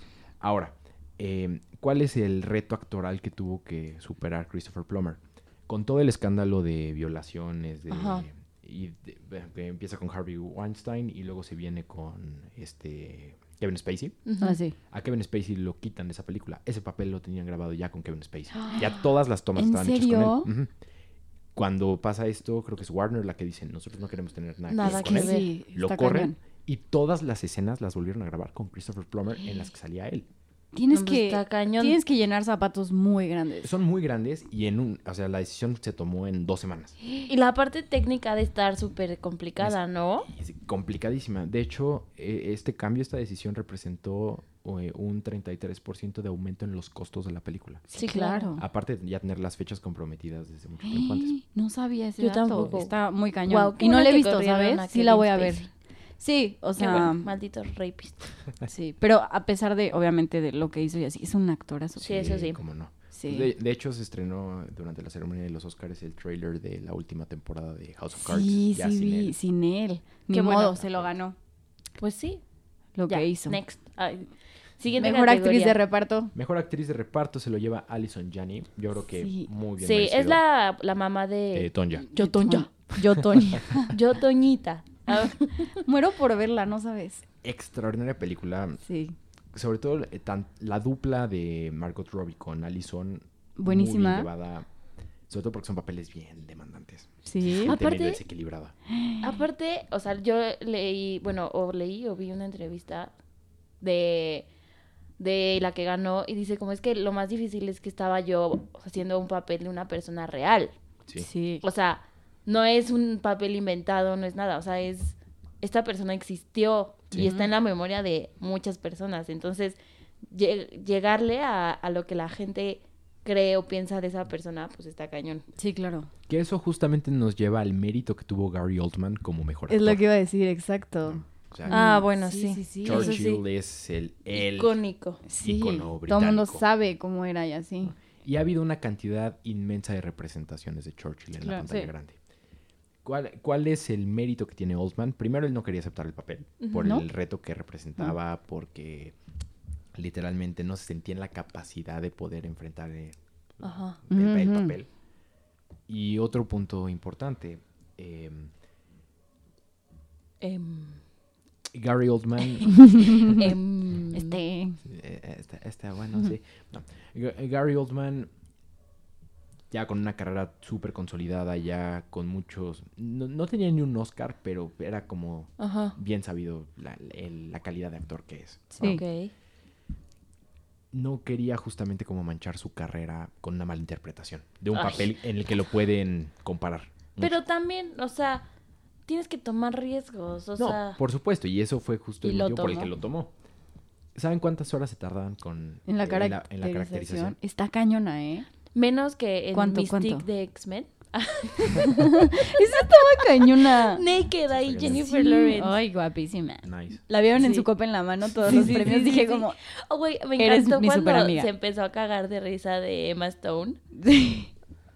Ahora, eh, ¿cuál es el reto actoral que tuvo que superar Christopher Plummer? Con todo el escándalo de violaciones, de, Ajá. y de- bueno, que empieza con Harvey Weinstein y luego se viene con este Kevin Spacey. Ujú. Ah, sí. A Kevin Spacey lo quitan de esa película. Ese papel lo tenían grabado ya con Kevin Spacey. Ya todas las tomas ¿En estaban hechas serio? con él. Ujú. Cuando pasa esto, creo que es Warner la que dice, nosotros no queremos tener nada, Nada que ver con que él" ver. Sí, lo está corren cañón. y todas las escenas las volvieron a grabar con Christopher Plummer en las que salía él. Tienes No, pues, que está cañón. tienes que llenar zapatos muy grandes. Son muy grandes y en un, o sea, la decisión se tomó en dos semanas. Y la parte técnica de estar súper complicada, ¿no? Y es complicadísima. De hecho, eh, este cambio, esta decisión representó eh, un 33% de aumento en los costos de la película. Sí, claro. Aparte de ya tener las fechas comprometidas desde mucho tiempo antes. No sabía ese Yo dato. tampoco. Está muy cañón. Guau, qué y no bueno le he que visto, corrieron ¿sabes? a Sí la Kevin voy a ver. Spacey. Sí, o Qué sea, bueno, maldito rapist. sí, pero a pesar de obviamente de lo que hizo y así, es un actorazo. Sí, eso sí. Cómo no. Pues Sí. De, de hecho, se estrenó durante la ceremonia de los Oscars el tráiler de la última temporada de House of Cards. Sí, ya sí, sin vi, él. sin él. Ni Qué modo, bueno. se lo ganó Pues sí. lo ya, que hizo. Next. Ay, siguiente Mejor actriz de categoría. reparto. Mejor actriz de reparto se lo lleva Alison Janney. Yo creo que Sí. muy bien. Sí, merecido. es la, la mamá Eh, de Tonya. Yo Toña. Yo Toña. Yo Toñita. Ah, Muero por verla, no sabes. Extraordinaria película. Sí. Sobre todo eh, tan- la dupla de Margot Robbie con Alison. Buenísima. Muy bien llevada. Sobre todo porque son papeles bien demandantes. Sí. Gente Aparte- medio desequilibrada. Aparte, o sea, yo leí, bueno, o leí o vi una entrevista de de la que ganó y dice como es que lo más difícil es que estaba yo haciendo un papel de una persona real. Sí. Sí. O sea, no es un papel inventado, no es nada. O sea, es. Esta persona existió y Sí. está en la memoria de muchas personas. Entonces, lle- llegarle a, a lo que la gente cree o piensa de esa persona, pues está cañón. Sí, claro. Que eso justamente nos lleva al mérito que tuvo Gary Oldman como mejor actor. Es lo que iba a decir, exacto. Mm, O sea, Ah, bueno, sí. Sí, sí, eso sí. Churchill es el, el Icónico. Sí, ícono todo el mundo británico. sabe cómo era y así. Y ha habido una cantidad inmensa de representaciones de Churchill en la Claro, pantalla sí. grande. ¿Cuál, ¿Cuál es el mérito que tiene Oldman? Primero, él no quería aceptar el papel por ¿No? el reto que representaba, porque literalmente no se sentía en la capacidad de poder enfrentar eh, Ajá. el, el Ujú. papel. Y otro punto importante, eh, Em, Gary Oldman em, Este. Eh, Está, está bueno, sí. No. Ga- eh, Gary Oldman, ya con una carrera súper consolidada, ya con muchos... No, no tenía ni un Oscar, pero era como Ajá. bien sabido la, el- la calidad de actor que es. Sí. Ok. No quería justamente como manchar su carrera con una mala interpretación de un Ay. papel en el que lo pueden comparar. Pero también, o sea, tienes que tomar riesgos. O no, sea, por supuesto, y eso fue justo ¿Y el lo motivo por el tomó? que lo tomó. ¿Saben cuántas horas se tardaban con En la, en la caracterización? caracterización. Está cañona, ¿eh? menos que en ¿Cuánto, Mystic cuánto? de X-Men. Esa estaba cañona. Naked ahí, cañón. Jennifer Ah, Sí. Lawrence. Ay, guapísima. Nice. La vieron en Sí. su copa en la mano todos Sí, los sí, premios. sí, Dije sí, sí. como. Oh, güey, me Eres encantó mi cuando superamiga. se empezó a cagar de risa de Emma Stone.